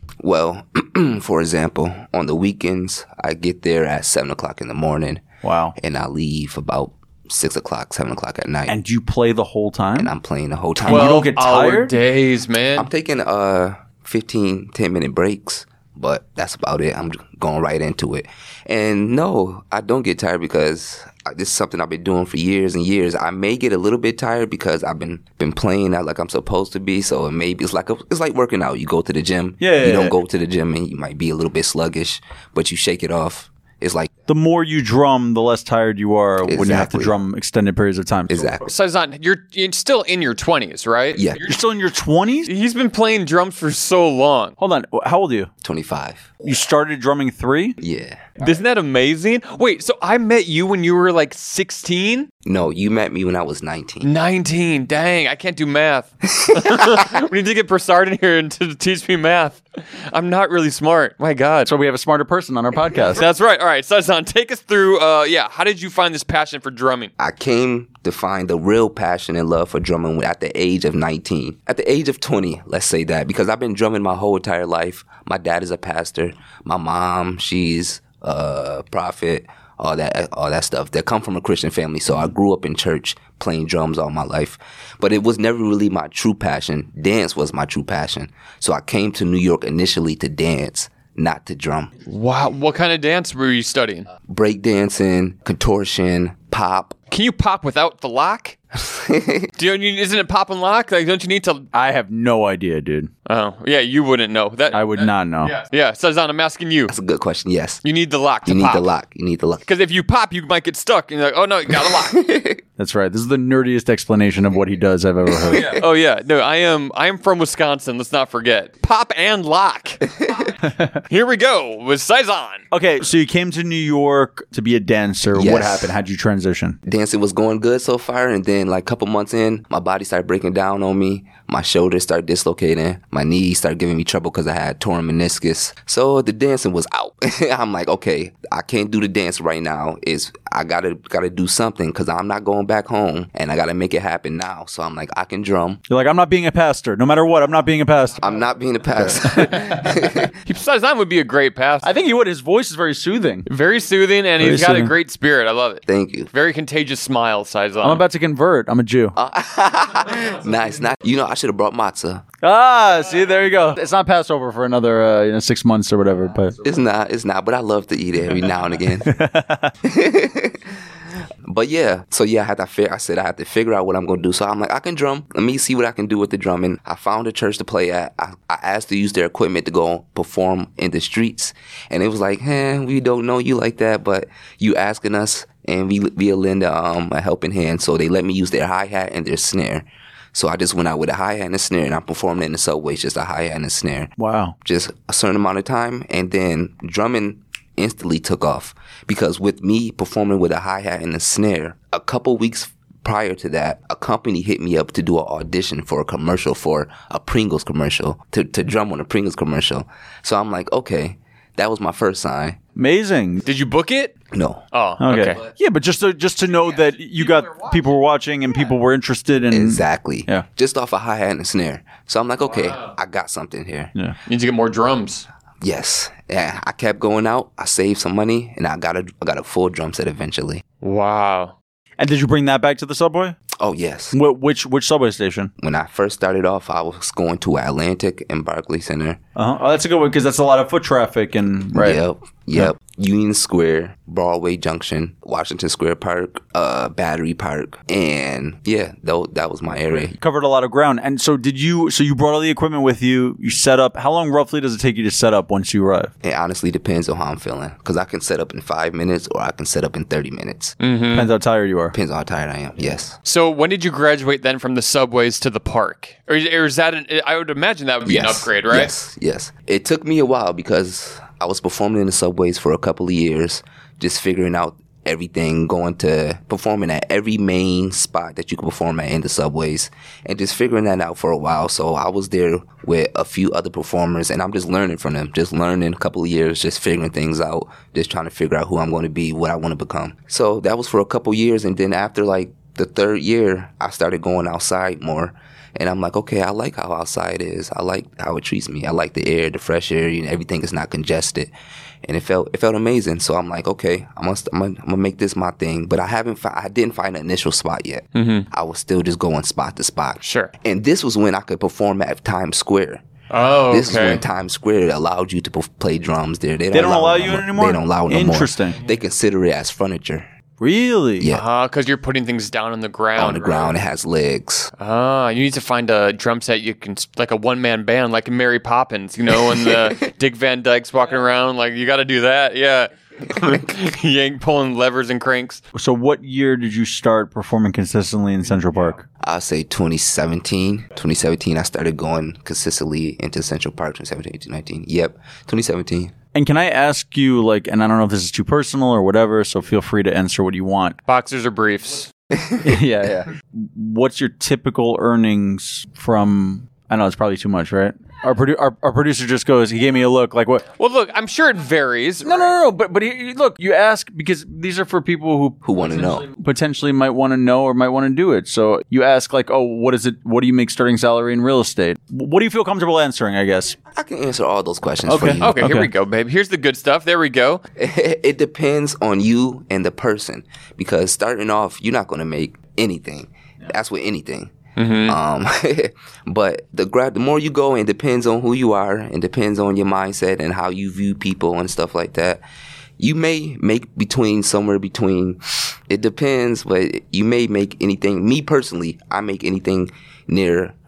Well, for example, on the weekends, I get there at seven o'clock in the morning, Wow. and I leave about six o'clock, seven o'clock at night, and, And do you play the whole time? I'm playing the whole time. Well- You don't get Hour tired? days, man. I'm taking uh 15, 10 minute breaks, but that's about it. I'm going right into it, and no, I don't get tired because I- this is something I've been doing for years and years. I may get a little bit tired because I've been been playing out like I'm supposed to be, so it may be it's like a, it's like working out. You go to the gym, Yeah, yeah, you don't yeah. go to the gym, and you might be a little bit sluggish, but you shake it off. It's like the more you drum, the less tired you are when you have to Exactly. drum extended periods of time. So exactly, Saison, you're, you're still in your 20s, right? yeah, You're still in your 20s? He's been playing drums for so long. Hold on. How old are you? twenty five, You started drumming three? yeah. Isn't that amazing? Wait, so I met you when you were like 16? No, you met me when I was 19. 19. Dang, I can't do math. we need to get Broussard in here and to teach me math. I'm not really smart. My God. So we have a smarter person on our podcast. That's right. All right, Saison, Sean, take us through. Uh, yeah, how did you find this passion for drumming? I came to find the real passion and love for drumming at the age of 19. At the age of 20, let's say that, because I've been drumming my whole entire life. My dad is a pastor. My mom, she's a prophet. All that, all that stuff that come from a Christian family. So I grew up in church playing drums all my life, but it was never really my true passion. Dance was my true passion. So I came to New York initially to dance, not to drum. Wow, what kind of dance were you studying? Breakdancing, contortion, pop. Can you pop without the lock? Do you, isn't it pop and lock? Like, don't you need to? I have no idea, dude. Oh, yeah, you wouldn't know that. I would not know. yeah, yeah. Sazan, I'm asking you. That's a good question. Yes. You need the lock to You need pop. the lock. You need the lock. Because if you pop, you might get stuck. And you're like, oh no, you got a lock. That's right. This is the nerdiest explanation of what he does I've ever heard. oh yeah, no, I am. I am from Wisconsin. Let's not forget pop and lock. Here we go with Saison. Okay, so you came to New York to be a dancer. What Yes. happened? How'd you transition? Dancing was going good so far, and then like a couple months in, my body started breaking down on me. My shoulders started dislocating. My knees started giving me trouble because I had torn meniscus. So the dancing was out. I'm like, okay, I can't do the dance right now. Is I gotta gotta do something because I'm not going back home, and I gotta make it happen now. So I'm like, I can drum. You're like, I'm not being a pastor. No matter what, I'm not being a pastor. I'm not being a pastor. Saison would be a great pass. I think he would. His voice is very soothing. Very soothing, and he's got soothing. a great spirit. I love it. Thank you. Very contagious smile, Saison. I'm about to convert. I'm a Jew. Nice. Not you know I should have brought matzah. ah, see, there you go. It's not Passover for another uh, you know, six months or whatever. But It's not. It's not. But I love to eat it every now and again. but yeah, so yeah, I had to. Fig- I said I had to figure out what I'm gonna do. So I'm like, I can drum. Let me see what I can do with the drumming. I found a church to play at. I, I asked to use their equipment to go perform in the streets, and it was like, eh, we don't know you like that, but you asking us, and we we'll lend um, a helping hand. So they let me use their hi hat and their snare. So I just went out with a hi hat and a snare, and I performed in the subways just a hi hat and a snare wow, just a certain amount of time, and then drumming instantly took off because with me performing with a hi hat and a snare, a couple weeks prior to that, a company hit me up to do an audition for a commercial for a Pringles commercial to to drum on a Pringles commercial. So I'm like, okay, that was my first sign. amazing. Did you book it? No, Oh, Okay. okay. Yeah, but just to just to know that you got people were watching and people were interested and exactly. Mm-hmm. Yeah. Just off a hi hat and a snare. So I'm like, okay, I got something here. yeah. Need to get more drums. Yes. Yeah. I kept going out. I saved some money, and I got a I got a full drum set eventually. Wow. And did you bring that back to the subway? Oh yes. Wh- which which subway station? when I first started off, I was going to Atlantic and Barclay Center. Uh-huh. Oh, that's a good one because that's a lot of foot traffic and Yep. Yep. Union Square, Broadway Junction, Washington Square Park, uh, Battery Park, and yeah, tho- that was my area. Covered a lot of ground. And so did you? So you brought all the equipment with you. You set up. How long roughly does it take you to set up once you arrive? It honestly depends on how I'm feeling, cause I can set up in five minutes or I can set up in thirty minutes. Depends how tired you are. Depends on how tired I am. Yes. So when did you graduate then from the subways to the park? Or, is- or is that an, I would imagine that would be an Yes. upgrade, right? Yes, yes. It took me a while because I was performing in the subways for a couple of years, just figuring out everything, going to performing at every main spot that you could perform at in the subways, and just figuring that out for a while. So I was there with a few other performers, and I'm just learning from them, just learning a couple of years, just figuring things out, just trying to figure out who I'm going to be, what I want to become. So that was for a couple of years, and then after like the third year, I started going outside more. And I'm like, okay, I like how outside is. I like how it treats me. I like the air, the fresh air, and everything is not congested. And it felt it felt amazing. So I'm like, okay, I must I'm gonna, I'm gonna make this my thing. But I haven't fi- I didn't find an initial spot yet. Mm-hmm. I was still just going spot to spot. Sure. And this was when I could perform at Times Square. Oh, This is okay. when Times Square allowed you to perf- play drums there. They don't, don't allow no you more. anymore? They don't allow no more. Interesting. They consider it as furniture Really? Yeah. because Uh, you're putting things down on the ground. on the ground. It has legs. Ah, you need to find a drum set you can like a one man band, like Mary Poppins, you know, and the Dick Van Dyke's walking around. Like you got to do that, yeah. Yank pulling levers and cranks. So what year did you start performing consistently in Central Park? I'll say 2017. 2017, I started going consistently into Central Park, 2017, 18, 19. Yep, 2017. And can I ask you, like, and I don't know if this is too personal or whatever, so feel free to answer what you want. Boxers or briefs? yeah, yeah. What's your typical earnings from? I know it's probably too much, right? Our, produ- our, our producer just goes. He gave me a look like what? Well, look, I'm sure it varies. No, no, no, no. But but he, he- look, you ask because these are for people who Who want to know? potentially might want to know or might want to do it. So you ask like, oh, what is it? What do you make starting salary in real estate? What do you feel comfortable answering? I guess. I can answer all those questions for Okay. you. Okay, Okay. here we go, babe. Here's the good stuff. There we go. it depends on you and the person because starting off you're not going to make anything that's with anything um, but the grab the more you go and depends on who you are and depends on your mindset and how you view people and stuff like that you may make between somewhere between it depends but you may make anything me personally i make anything near